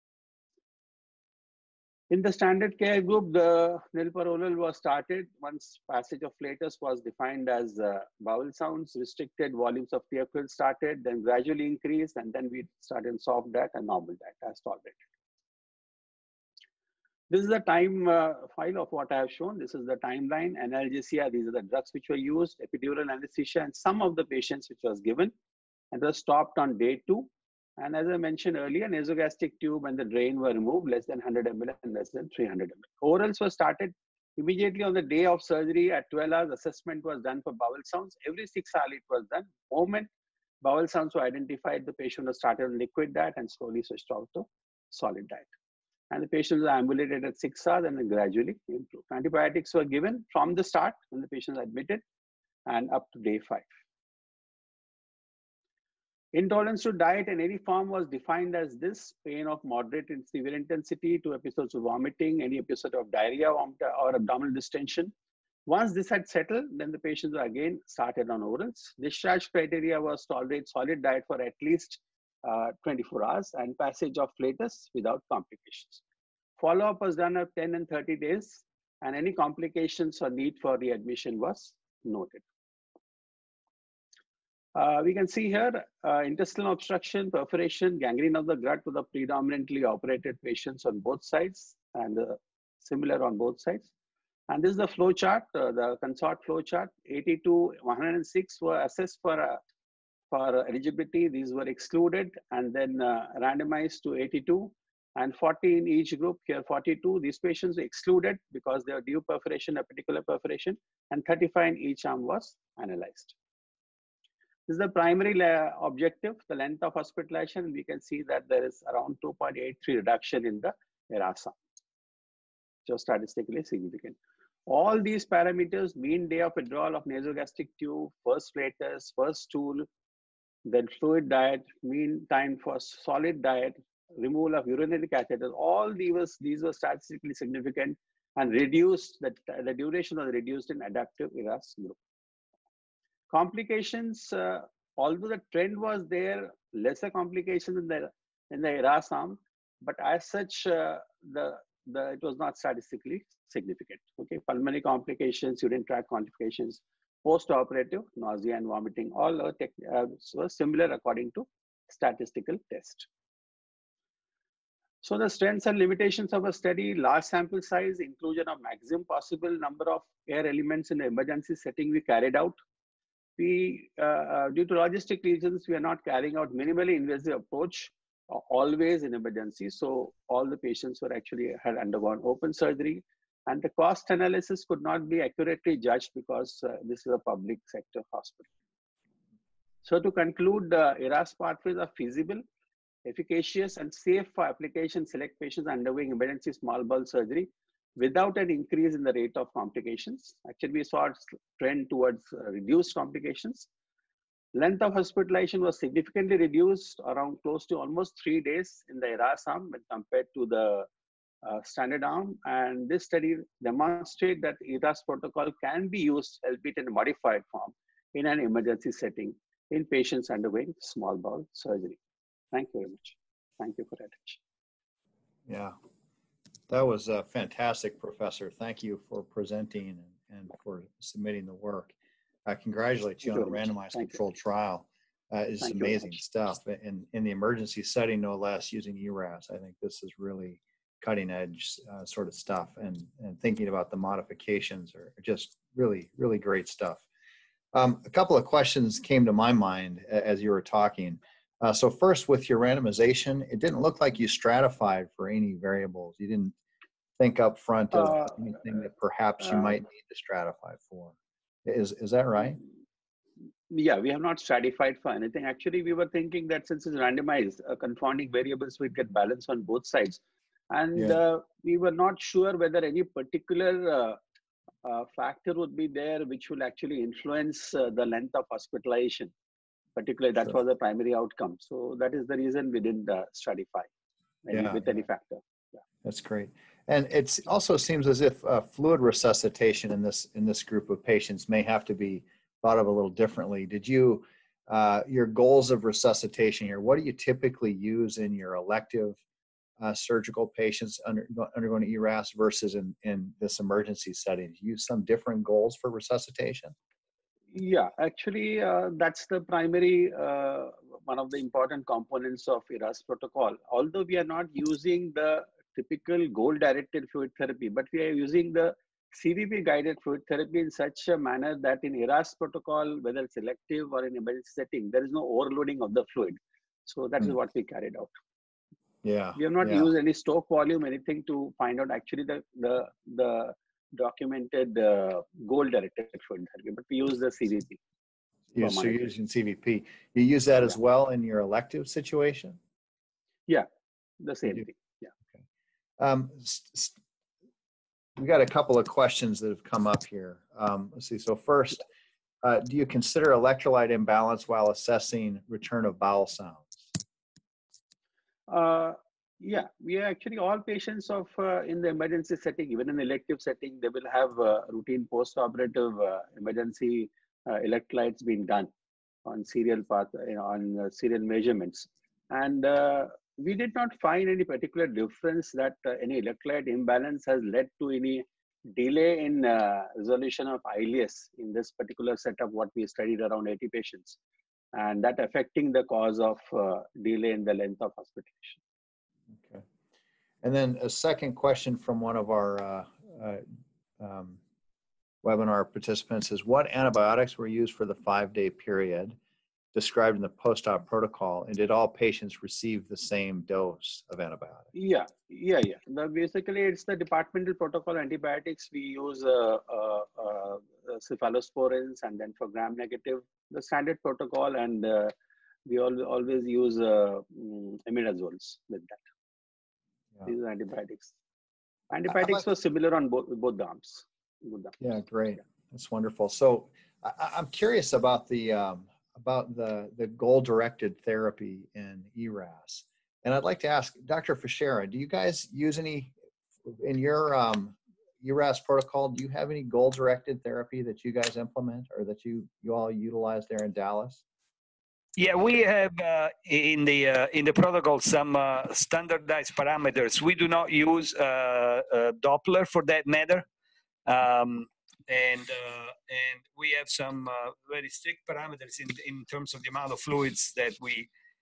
In the standard care group, the nilparoral was started once passage of flatus was defined as uh, bowel sounds, restricted volumes of theophylline started, then gradually increased, and then we started soft diet and normal diet as tolerated. This is the time uh, file of what I have shown. This is the timeline, analgesia. These are the drugs which were used, epidural anesthesia, and some of the patients which was given and was stopped on day two. And as I mentioned earlier, nasogastric tube and the drain were removed less than 100 ml and less than 300 ml. Orals were started immediately on the day of surgery at 12 hours. Assessment was done for bowel sounds. Every six hours it was done. Moment bowel sounds were identified, the patient was started on liquid diet and slowly switched off to solid diet and the patients were ambulated at six hours and then gradually improved. Antibiotics were given from the start when the patient was admitted and up to day five. Intolerance to diet in any form was defined as this pain of moderate and severe intensity, to episodes of vomiting, any episode of diarrhea or abdominal distension. Once this had settled, then the patients were again started on orals. Discharge criteria was tolerate solid diet for at least uh, 24 hours and passage of flatus without complications. Follow-up was done at 10 and 30 days and any complications or need for readmission was noted. Uh, we can see here uh, intestinal obstruction, perforation, gangrene of the gut with the predominantly operated patients on both sides and uh, similar on both sides. And this is the flow chart, uh, the consort flow chart. 82, 106 were assessed for a for eligibility, these were excluded and then uh, randomized to 82 and 40 in each group. Here 42, these patients were excluded because they were due perforation, a particular perforation, and 35 in each arm was analyzed. This is the primary objective, the length of hospitalization. We can see that there is around 2.83 reduction in the ERASA, so statistically significant. All these parameters, mean day of withdrawal of nasogastric tube, first flatus, first stool, then fluid diet, mean time for solid diet, removal of urinary catheters, all these were, these were statistically significant and reduced, the, the duration was reduced in adaptive ERAS group. Complications, uh, although the trend was there, lesser complications in the, in the ERAS arm, but as such, uh, the, the, it was not statistically significant. Okay, pulmonary complications, urinary tract complications, post-operative nausea and vomiting, all uh, were similar according to statistical test. So the strengths and limitations of a study, large sample size, inclusion of maximum possible number of air elements in the emergency setting we carried out. We, uh, uh due to logistic reasons, we are not carrying out minimally invasive approach always in emergency. So all the patients were actually had undergone open surgery and the cost analysis could not be accurately judged because uh, this is a public sector hospital. So to conclude, uh, ERAS pathways are feasible, efficacious and safe for application select patients undergoing emergency small bowel surgery without an increase in the rate of complications. Actually, we saw a trend towards uh, reduced complications. Length of hospitalization was significantly reduced around close to almost three days in the ERAS arm when compared to the uh, standard arm. And this study demonstrated that ERAS protocol can be used, albeit in a modified form, in an emergency setting in patients undergoing small bowel surgery. Thank you very much. Thank you for attention. Yeah, that was uh, fantastic, Professor. Thank you for presenting and, and for submitting the work. I congratulate you Thank on the randomized Thank you. controlled trial. Uh, it's Thank amazing stuff. In, in the emergency setting, no less, using ERAS, I think this is really cutting edge uh, sort of stuff. And, and thinking about the modifications are just really, really great stuff. Um, a couple of questions came to my mind as you were talking. Uh, so first, with your randomization, it didn't look like you stratified for any variables. You didn't think up front of Uh, anything that perhaps you might need to stratify for. Is is that right? Yeah, we have not stratified for anything. Actually, we were thinking that since it's randomized, uh, confounding variables will get balanced on both sides. And Yeah. uh, we were not sure whether any particular uh, uh, factor would be there which will actually influence uh, the length of hospitalization. Particularly, that Sure. was the primary outcome. So that is the reason we didn't uh, stratify any, Yeah, with any factor. That's great. And it also seems as if uh, fluid resuscitation in this in this group of patients may have to be thought of a little differently. Did you uh, your goals of resuscitation here? What do you typically use in your elective uh, surgical patients under, undergoing ERAS versus in, in this emergency setting? Do you use some different goals for resuscitation? Yeah, actually, uh, that's the primary, uh, one of the important components of ERAS protocol. Although we are not using the typical goal-directed fluid therapy, but we are using the CVP-guided fluid therapy in such a manner that in ERAS protocol, whether it's elective or in emergency setting, there is no overloading of the fluid. So that is Hmm. what we carried out. Yeah. We have not yeah. used any stroke volume, anything to find out actually the the the documented uh, goal-directed fluid therapy, but we use the CVP. For so you're using CVP. You use that as Yeah. well in your elective situation? Yeah, the same thing. Um, s- s- we got a couple of questions that have come up here. Um, let's see. So first, uh, do you consider electrolyte imbalance while assessing return of bowel sounds? Uh, yeah, we are actually all patients of uh, in the emergency setting, even in elective setting, they will have uh, routine post-operative uh, emergency uh, electrolytes being done on serial path you know, on uh, serial measurements, and we did not find any particular difference that any electrolyte imbalance has led to any delay in resolution of ileus in this particular setup. What we studied around 80 patients, and that affecting the cause of uh, delay in the length of hospitalization. Okay. And then a second question from one of our uh, uh, um, webinar participants is what antibiotics were used for the five-day period described in the post-op protocol, and did all patients receive the same dose of antibiotics? Yeah, yeah, yeah. Basically, it's the departmental protocol antibiotics. We use uh, uh, uh, cephalosporins and then for gram negative, the standard protocol, and uh, we al- always use uh, mm, imidazoles with that. Yeah. These are antibiotics. Antibiotics were similar on both both the arms. Both the arms. Yeah, great. That's wonderful. So I, I'm curious about the um, about the the goal directed therapy in ERAS, and I'd like to ask Dr. Fichera, do you guys use any in your um, ERAS protocol? Do you have any goal directed therapy that you guys implement or that you you all utilize there in Dallas? Yeah, we have uh, in the uh, in the protocol some uh, standardized parameters. We do not use uh, Doppler for that matter, um, and uh, and we have some uh, very strict parameters in in terms of the amount of fluids that we